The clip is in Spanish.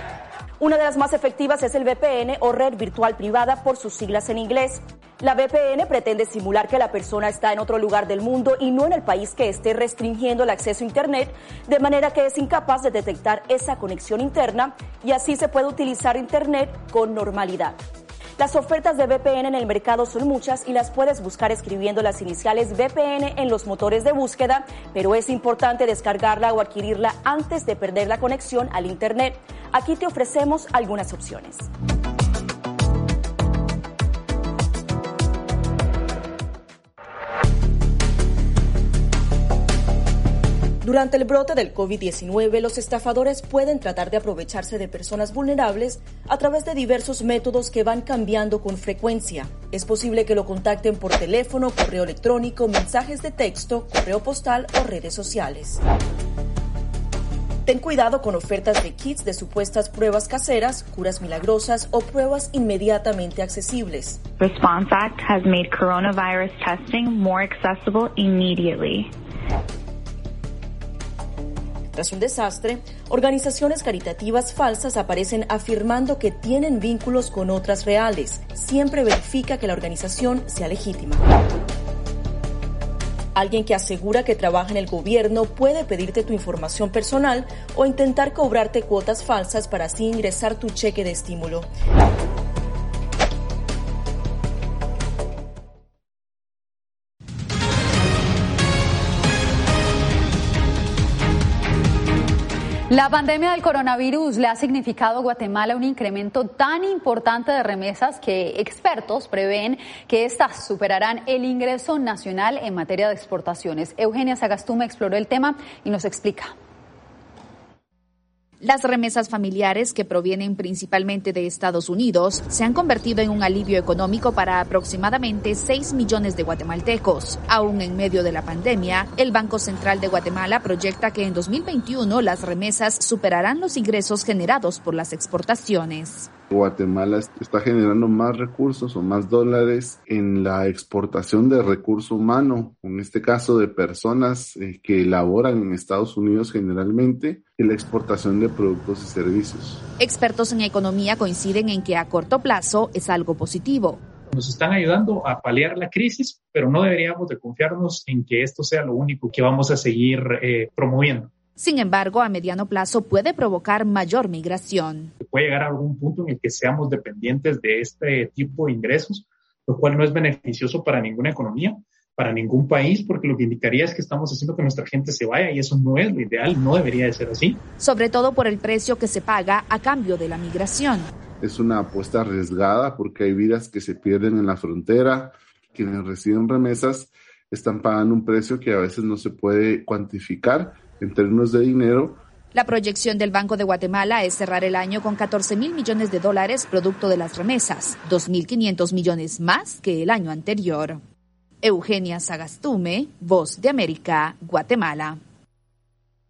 Una de las más efectivas es el VPN o red virtual privada por sus siglas en inglés. La VPN pretende simular que la persona está en otro lugar del mundo y no en el país que esté restringiendo el acceso a Internet, de manera que es incapaz de detectar esa conexión interna y así se puede utilizar Internet con normalidad. Las ofertas de VPN en el mercado son muchas y las puedes buscar escribiendo las iniciales VPN en los motores de búsqueda, pero es importante descargarla o adquirirla antes de perder la conexión al Internet. Aquí te ofrecemos algunas opciones. Durante el brote del COVID-19, los estafadores pueden tratar de aprovecharse de personas vulnerables a través de diversos métodos que van cambiando con frecuencia. Es posible que lo contacten por teléfono, correo electrónico, mensajes de texto, correo postal o redes sociales. Ten cuidado con ofertas de kits de supuestas pruebas caseras, curas milagrosas o pruebas inmediatamente accesibles. Response Act has made coronavirus testing more accessible immediately. Tras un desastre, organizaciones caritativas falsas aparecen afirmando que tienen vínculos con otras reales. Siempre verifica que la organización sea legítima. Alguien que asegura que trabaja en el gobierno puede pedirte tu información personal o intentar cobrarte cuotas falsas para así ingresar tu cheque de estímulo. La pandemia del coronavirus le ha significado a Guatemala un incremento tan importante de remesas que expertos prevén que éstas superarán el ingreso nacional en materia de exportaciones. Eugenia Sagastume exploró el tema y nos explica. Las remesas familiares, que provienen principalmente de Estados Unidos, se han convertido en un alivio económico para aproximadamente 6 millones de guatemaltecos. Aún en medio de la pandemia, el Banco Central de Guatemala proyecta que en 2021 las remesas superarán los ingresos generados por las exportaciones. Guatemala está generando más recursos o más dólares en la exportación de recurso humano, en este caso de personas eh, que laboran en Estados Unidos generalmente, y la exportación de productos y servicios. Expertos en economía coinciden en que a corto plazo es algo positivo. Nos están ayudando a paliar la crisis, pero no deberíamos de confiarnos en que esto sea lo único que vamos a seguir eh, promoviendo. Sin embargo, a mediano plazo puede provocar mayor migración. Puede llegar a algún punto en el que seamos dependientes de este tipo de ingresos, lo cual no es beneficioso para ninguna economía, para ningún país, porque lo que indicaría es que estamos haciendo que nuestra gente se vaya y eso no es lo ideal, no debería de ser así. Sobre todo por el precio que se paga a cambio de la migración. Es una apuesta arriesgada porque hay vidas que se pierden en la frontera, quienes reciben remesas están pagando un precio que a veces no se puede cuantificar en términos de dinero. La proyección del Banco de Guatemala es cerrar el año con 14 mil millones de dólares producto de las remesas, 2.500 millones más que el año anterior. Eugenia Sagastume, Voz de América, Guatemala.